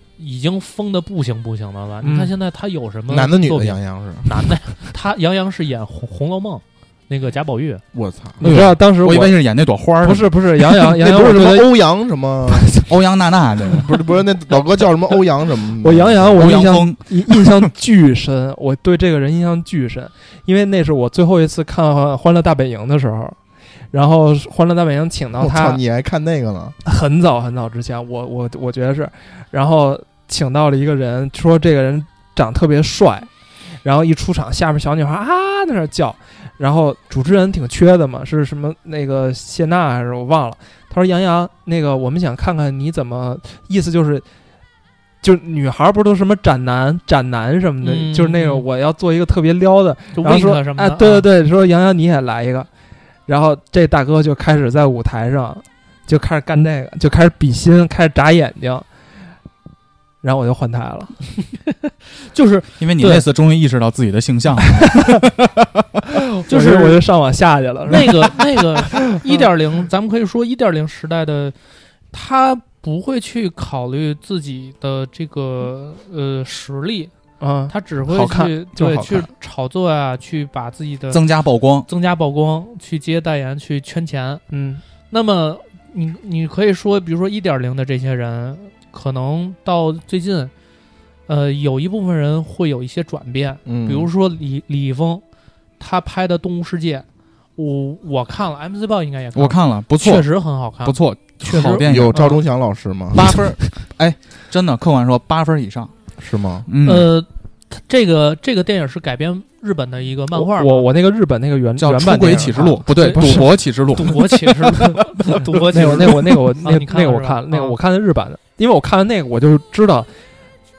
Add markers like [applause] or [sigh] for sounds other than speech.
已经疯的不行不行的了。嗯你看现在他有什么男的女作的品杨洋是，男的，他杨洋是演《红红楼梦》那个贾宝玉，我操，你知道当时我我以为是演那朵花儿呢，不是不是杨洋，杨那洋不我是什觉么得欧阳什么，欧阳娜娜那个，不是不是那老哥叫什么欧阳什么的，我杨洋我欧印阳象锋，印印象巨深，我对这个人印象巨深，因为那是我最后一次看《欢乐大本营》的时候，然后《欢乐大本营》请到我操，他你还看那个呢？很早很早之前，我我我觉得是，然后请到了一个人，说这个人长得特别帅，然后一出场，下面小女孩啊在那儿叫，然后主持人挺缺的嘛，是什么那个谢娜还是我忘了，他说杨洋，那个我们想看看你怎么，意思就是。就是女孩不是都什么斩男、斩男什么的，嗯就是那个我要做一个特别撩的，就然后 Wink 说什么的，啊哎，对对对，说杨洋你也来一个，然后这大哥就开始在舞台上就开始干那个，就开始比心，开始眨眼睛，然后我就换台了。对，就是因为你对那次终于意识到自己的性向了。就我是我就上网下去了，是吧那个 [laughs] 那个一点零，咱们可以说一点零时代的，他不会去考虑自己的这个呃实力，嗯他只会好看去就对好看去炒作啊，去把自己的增加曝啊光，增加曝光，去接代言，去圈钱。嗯那么你你可以说，比如说一点零的这些人，可能到最近，呃，有一部分人会有一些转变，嗯比如说李李易峰，他拍的《动物世界》，我我看了，MC 报应该也看了我看了，不确错，实很好看，不错确，实好电影，有赵忠祥老师吗？ [laughs] 八分儿。哎，真的，客观说八分儿以上， [laughs] 是吗？嗯，呃，它这个这个电影是改编日本的一个漫画嘛，我我那个日本那个原叫原《出版轨电影启示啊录》，不对，对《赌博启示录》赌博启示录，赌博启那示我录，那我那个 [laughs] 我那啊个你看那个了我是吧看了那个啊我看的日版的，因为我看了那个我就知道